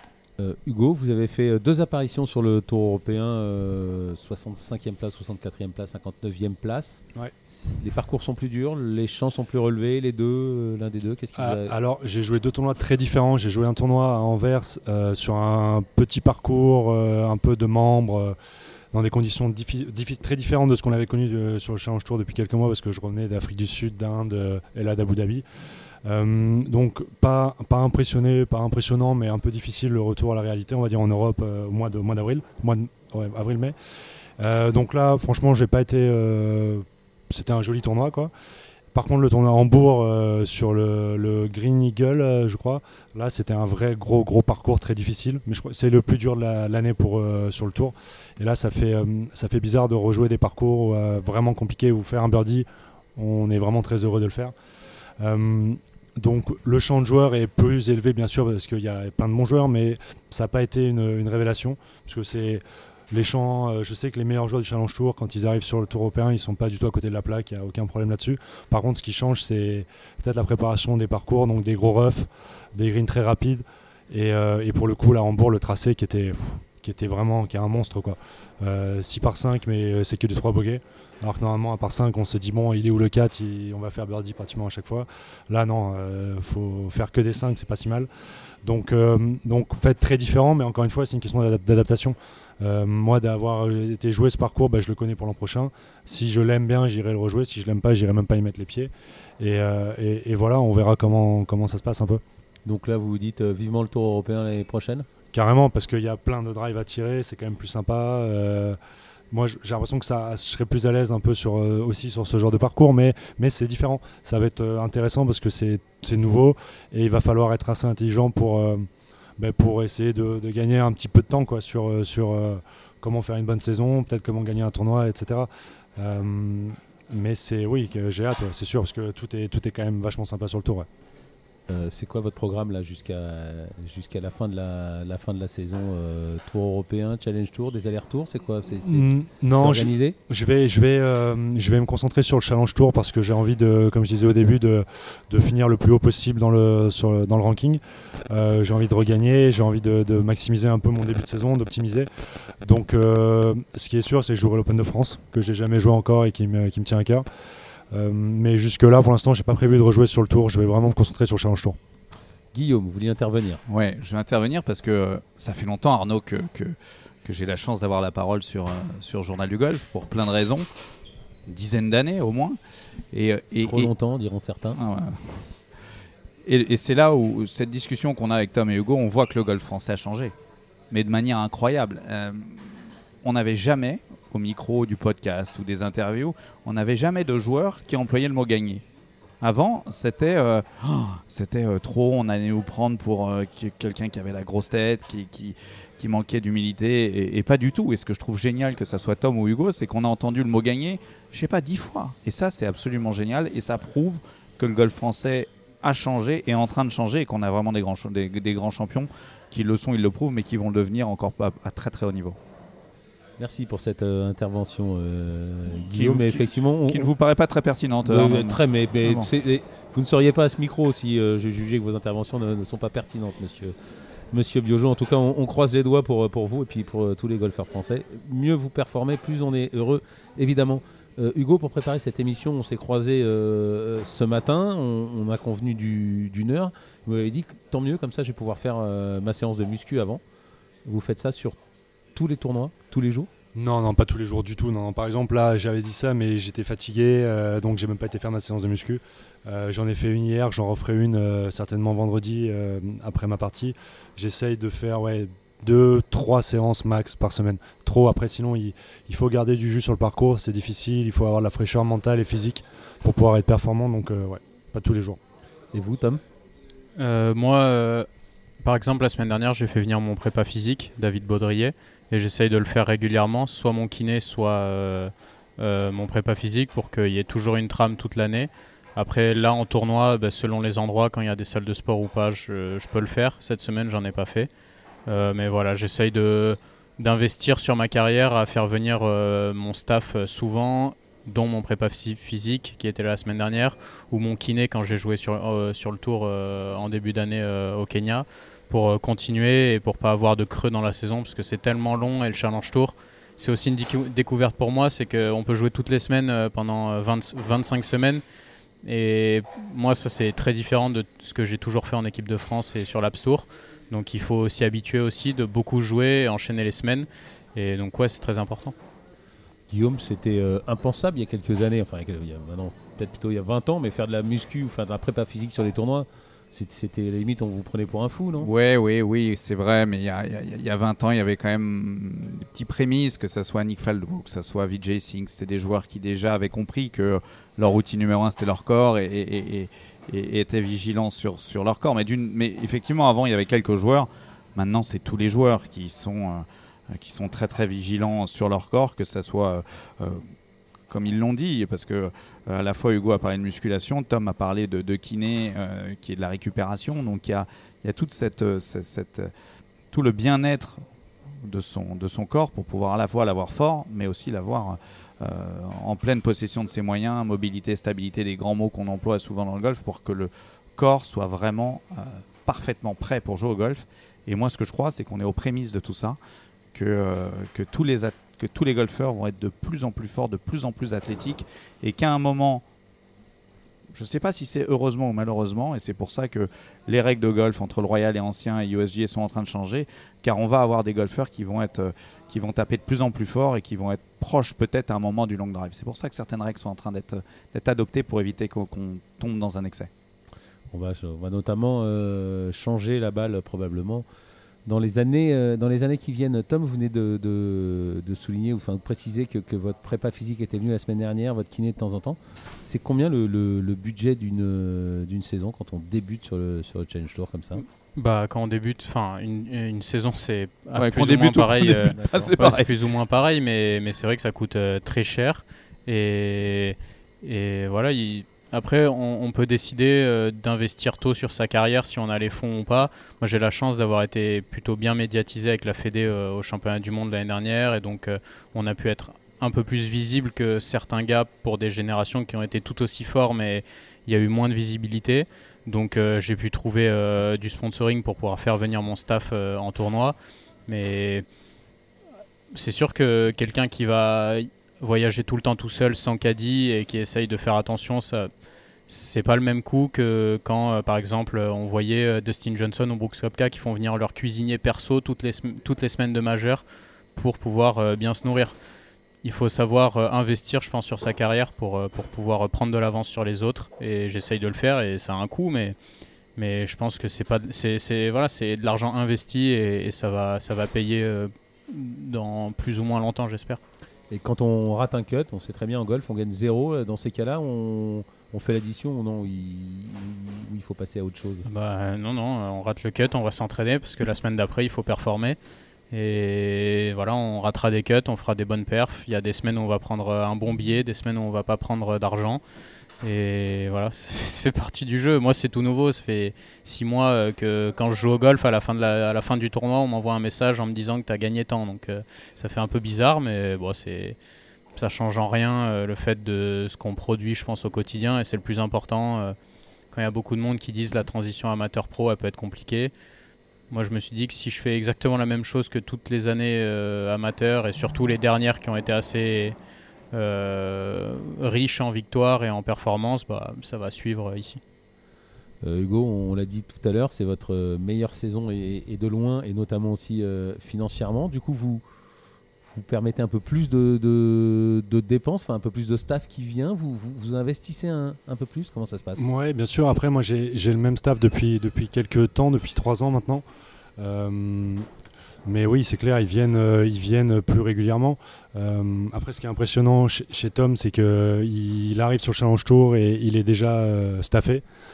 Euh, Hugo, vous avez fait euh, deux apparitions sur le Tour européen, 65e place, 64e place, 59e place. Les parcours sont plus durs, les champs sont plus relevés, les deux, l'un des deux. Qu'est-ce ah, Alors, j'ai joué deux tournois très différents. J'ai joué un tournoi à Anvers sur un petit parcours, un peu de membres dans des conditions très différentes de ce qu'on avait connu sur le Challenge Tour depuis quelques mois parce que je revenais d'Afrique du Sud, d'Inde et là d'Abu Dhabi. Euh, donc pas, pas impressionné, pas impressionnant, mais un peu difficile le retour à la réalité, on va dire en Europe euh, au mois mois d'avril, mois, avril-mai. Euh, donc là, franchement, j'ai pas été. C'était un joli tournoi, quoi. Par contre, le tournoi Hambourg sur le, Green Eagle, je crois, là, c'était un vrai gros gros parcours très difficile. Mais c'est le plus dur de l'année pour sur le tour. Et là, ça fait ça fait bizarre de rejouer des parcours vraiment compliqués ou faire un birdie. On est vraiment très heureux de le faire. Donc le champ de joueurs est plus élevé bien sûr parce qu'il y a plein de bons joueurs, mais ça n'a pas été une, révélation parce que c'est les champs. Euh, je sais que les meilleurs joueurs du Challenge Tour, quand ils arrivent sur le Tour européen, ils sont pas du tout à côté de la plaque. Il n'y a aucun problème là-dessus. Par contre, ce qui change, c'est peut-être la préparation des parcours, donc des gros roughs, des greens très rapides, et, euh, pour le coup là en Hambourg, le tracé qui était vraiment un monstre quoi. 6 par 5 mais c'est que des 3 bogeys. Alors que normalement, à part 5, on se dit, bon, il est où le 4 On va faire birdie pratiquement à chaque fois. Là, non, il faut faire que des 5, c'est pas si mal. Donc, donc, en fait, très différent, mais encore une fois, c'est une question d'adaptation. Euh, moi, d'avoir été joué ce parcours, bah, je le connais pour l'an prochain. Si je l'aime bien, j'irai le rejouer. Si je l'aime pas, j'irai même pas y mettre les pieds. Et, euh, voilà, on verra comment, comment ça se passe un peu. Donc là, vous vous dites euh, vivement le Tour européen l'année prochaine Carrément, parce qu'il y a plein de drives à tirer, c'est quand même plus sympa. moi, j'ai l'impression que ça, je serais plus à l'aise un peu sur, aussi sur ce genre de parcours, mais, mais c'est différent. Ça va être intéressant parce que c'est nouveau et il va falloir être assez intelligent pour ben, pour essayer de, gagner un petit peu de temps quoi, sur, euh, sur euh, comment faire une bonne saison, peut-être comment gagner un tournoi, etc. Euh, mais c'est oui, j'ai hâte, c'est sûr, parce que tout est, tout est quand même vachement sympa sur le tour. Euh, c'est quoi votre programme là jusqu'à jusqu'à la fin de la, la, fin de la saison euh, Tour européen, Challenge Tour, des allers-retours C'est quoi? C'est non, organisé? je, vais je vais euh, je vais me concentrer sur le Challenge Tour parce que j'ai envie de, comme je disais au début, de, de finir le plus haut possible dans le sur, dans le ranking. j'ai envie de regagner, j'ai envie de, de, maximiser un peu mon début de saison, d'optimiser. Donc, ce qui est sûr, c'est que je jouerai l'Open de France que j'ai jamais joué encore et qui me, qui me tient à cœur. Euh, mais jusque-là, pour l'instant, j'ai pas prévu de rejouer sur le tour. Je vais vraiment me concentrer sur le Challenge Tour. Guillaume, vous vouliez intervenir Ouais, je vais intervenir parce que euh, ça fait longtemps, Arnaud, que, que, j'ai la chance d'avoir la parole sur, euh, sur Journal du Golf pour plein de raisons. Une dizaine d'années au moins. Et, et Trop longtemps, diront certains. Ah et, c'est là où cette discussion qu'on a avec Tom et Hugo, on voit que le golf français a changé. Mais de manière incroyable. on n'avait jamais, au micro du podcast ou des interviews, on n'avait jamais de joueur qui employait le mot gagner. Avant, c'était euh, oh, euh, trop, on allait nous prendre pour euh, quelqu'un qui avait la grosse tête, qui, qui, qui manquait d'humilité, et, pas du tout. Et ce que je trouve génial, que ça soit Tom ou Hugo, c'est qu'on a entendu le mot gagner, je sais pas, dix fois. Et ça, c'est absolument génial, et ça prouve que le golf français a changé, est en train de changer, et qu'on a vraiment des grands, des, grands champions qui le sont, ils le prouvent, mais qui vont le devenir encore à très très haut niveau. Merci pour cette euh, intervention, euh, Guillaume. Qui, mais effectivement, qui ne vous paraît pas très pertinente. Euh, très, mais, vous ne seriez pas à ce micro si je jugeais que vos interventions ne, sont pas pertinentes, monsieur. Monsieur Biojo, en tout cas, on, croise les doigts pour, pour vous et puis pour tous les golfeurs français. Mieux vous performez, plus on est heureux, évidemment. Hugo, pour préparer cette émission, on s'est croisé ce matin, on, a convenu d'une heure. Vous m'avez dit tant mieux, comme ça je vais pouvoir faire ma séance de muscu avant. Vous faites ça sur tous les tournois, tous les jours non, non, pas tous les jours du tout. Non, Par exemple, là, j'avais dit ça, mais j'étais fatigué, euh, donc j'ai même pas été faire ma séance de muscu. Euh, j'en ai fait une hier, j'en referai une euh, certainement vendredi après ma partie. J'essaye de faire ouais, deux, trois séances max par semaine. Trop, après, sinon, il, faut garder du jus sur le parcours, c'est difficile, il faut avoir la fraîcheur mentale et physique pour pouvoir être performant, donc ouais, pas tous les jours. Et vous, Tom? Moi, par exemple, la semaine dernière, j'ai fait venir mon prépa physique, David Baudrier et j'essaye de le faire régulièrement, soit mon kiné, soit euh, euh, mon prépa physique pour qu'il y ait toujours une trame toute l'année. Après, là en tournoi, bah, selon les endroits, quand il y a des salles de sport ou pas, je, peux le faire. Cette semaine, j'en ai pas fait. Euh, mais voilà, j'essaye d'investir sur ma carrière à faire venir mon staff souvent, dont mon prépa physique qui était là la semaine dernière, ou mon kiné quand j'ai joué sur, sur le tour en début d'année au Kenya pour euh, continuer et pour pas avoir de creux dans la saison parce que c'est tellement long et le Challenge Tour. C'est aussi une découverte pour moi c'est qu'on peut jouer toutes les semaines euh, pendant 25 euh, semaines. Et moi ça c'est très différent de ce que j'ai toujours fait en équipe de France et sur l'App Tour. Donc il faut s'y habituer aussi de beaucoup jouer enchaîner les semaines. Et donc ouais c'est très important. Guillaume c'était impensable il y a quelques années enfin il y a maintenant peut-être plutôt il y a 20 ans mais faire de la muscu ou faire de la prépa physique sur les tournois c'était limite, on vous prenait pour un fou, non? Oui, oui, oui, c'est vrai, mais il y a, y a, 20 ans, il y avait quand même des petits prémices, que ce soit Nick Faldo, que ce soit Vijay Singh, c'était des joueurs qui déjà avaient compris que leur outil numéro un, c'était leur corps et, étaient vigilants sur, sur leur corps. Mais, mais effectivement, avant, il y avait quelques joueurs. Maintenant, c'est tous les joueurs qui sont, euh, qui sont très très vigilants sur leur corps, que ce soit euh, comme ils l'ont dit, parce que euh, à la fois Hugo a parlé de musculation, Tom a parlé de, kiné, euh, qui est de la récupération. Donc il y a, euh, tout le bien-être de son, de corps pour pouvoir à la fois l'avoir fort, mais aussi l'avoir en pleine possession de ses moyens, mobilité, stabilité, des grands mots qu'on emploie souvent dans le golf, pour que le corps soit vraiment parfaitement prêt pour jouer au golf. Et moi, ce que je crois, c'est qu'on est aux prémices de tout ça que, tous les que tous les golfeurs vont être de plus en plus forts, de plus en plus athlétiques, et qu'à un moment, je ne sais pas si c'est heureusement ou malheureusement, et c'est pour ça que les règles de golf entre le Royal et Ancien et USG sont en train de changer, car on va avoir des golfeurs qui vont, être, qui vont taper de plus en plus fort et qui vont être proches peut-être à un moment du long drive. C'est pour ça que certaines règles sont en train d'être adoptées pour éviter qu'on tombe dans un excès. On va, on va notamment euh, changer la balle probablement dans les années, euh, dans les années qui viennent, Tom, vous venez de, de, souligner, ou enfin de préciser que, que, votre prépa physique était venu la semaine dernière, votre kiné de temps en temps. C'est combien le, le, budget d'une d'une saison quand on débute sur le, sur le Challenge Tour comme ça? Bah, quand on débute, enfin une, une, saison c'est plus, ou moins pareil, euh, c'est plus ou moins pareil, mais, mais c'est vrai que ça coûte euh, très cher. Et, et voilà, il, après, on, peut décider euh, d'investir tôt sur sa carrière si on a les fonds ou pas. Moi, j'ai la chance d'avoir été plutôt bien médiatisé avec la Fédé euh, au championnat du monde l'année dernière, et donc euh, on a pu être un peu plus visible que certains gars pour des générations qui ont été tout aussi forts, mais il y a eu moins de visibilité. Donc, j'ai pu trouver du sponsoring pour pouvoir faire venir mon staff en tournoi. Mais c'est sûr que quelqu'un qui va voyager tout le temps tout seul sans caddie et qui essaye de faire attention, ça c'est pas le même coup que quand, euh, par exemple, on voyait euh, Dustin Johnson ou Brooks Koepka qui font venir leur cuisinier perso toutes les, semaines de majeur pour pouvoir euh, bien se nourrir. Il faut savoir investir, je pense, sur sa carrière pour, pour pouvoir prendre de l'avance sur les autres. Et j'essaye de le faire et ça a un coût, mais, mais je pense que c'est pas c'est voilà, de l'argent investi et, et, ça ça va payer dans plus ou moins longtemps, j'espère. Et quand on rate un cut, on sait très bien en golf, on gagne zéro. Dans ces cas-là, on, fait l'addition ou non il, il faut passer à autre chose bah, Non, non, on rate le cut, on va s'entraîner parce que la semaine d'après, il faut performer. Et voilà, on ratera des cuts, on fera des bonnes perfs. Il y a des semaines où on va prendre un bon billet, des semaines où on va pas prendre d'argent. Et voilà, ça fait partie du jeu. Moi, c'est tout nouveau. Ça fait six mois euh, que quand je joue au golf, à la fin, de la, à la fin du tournoi, on m'envoie un message en me disant que tu as gagné tant. Donc euh, ça fait un peu bizarre, mais bon, c'est ça change en rien euh, le fait de ce qu'on produit, je pense, au quotidien. Et c'est le plus important. quand il y a beaucoup de monde qui disent la transition amateur-pro, elle peut être compliquée. Moi, je me suis dit que si je fais exactement la même chose que toutes les années amateurs, et surtout les dernières qui ont été assez riche en victoires et en performances, bah, ça va suivre ici. Euh, Hugo, on l'a dit tout à l'heure, c'est votre meilleure saison et, de loin, et notamment aussi euh, financièrement. Du coup, vous vous permettez un peu plus de, de, dépenses, enfin un peu plus de staff qui vient. Vous, vous, investissez un, un, peu plus? Comment ça se passe? Oui, bien sûr. Après, moi, j'ai le même staff depuis depuis quelques temps, depuis trois ans maintenant. Mais oui, c'est clair, ils viennent, euh, plus régulièrement. Euh, après, ce qui est impressionnant chez, Tom, c'est qu'il arrive sur le Challenge Tour et il est déjà euh, staffé.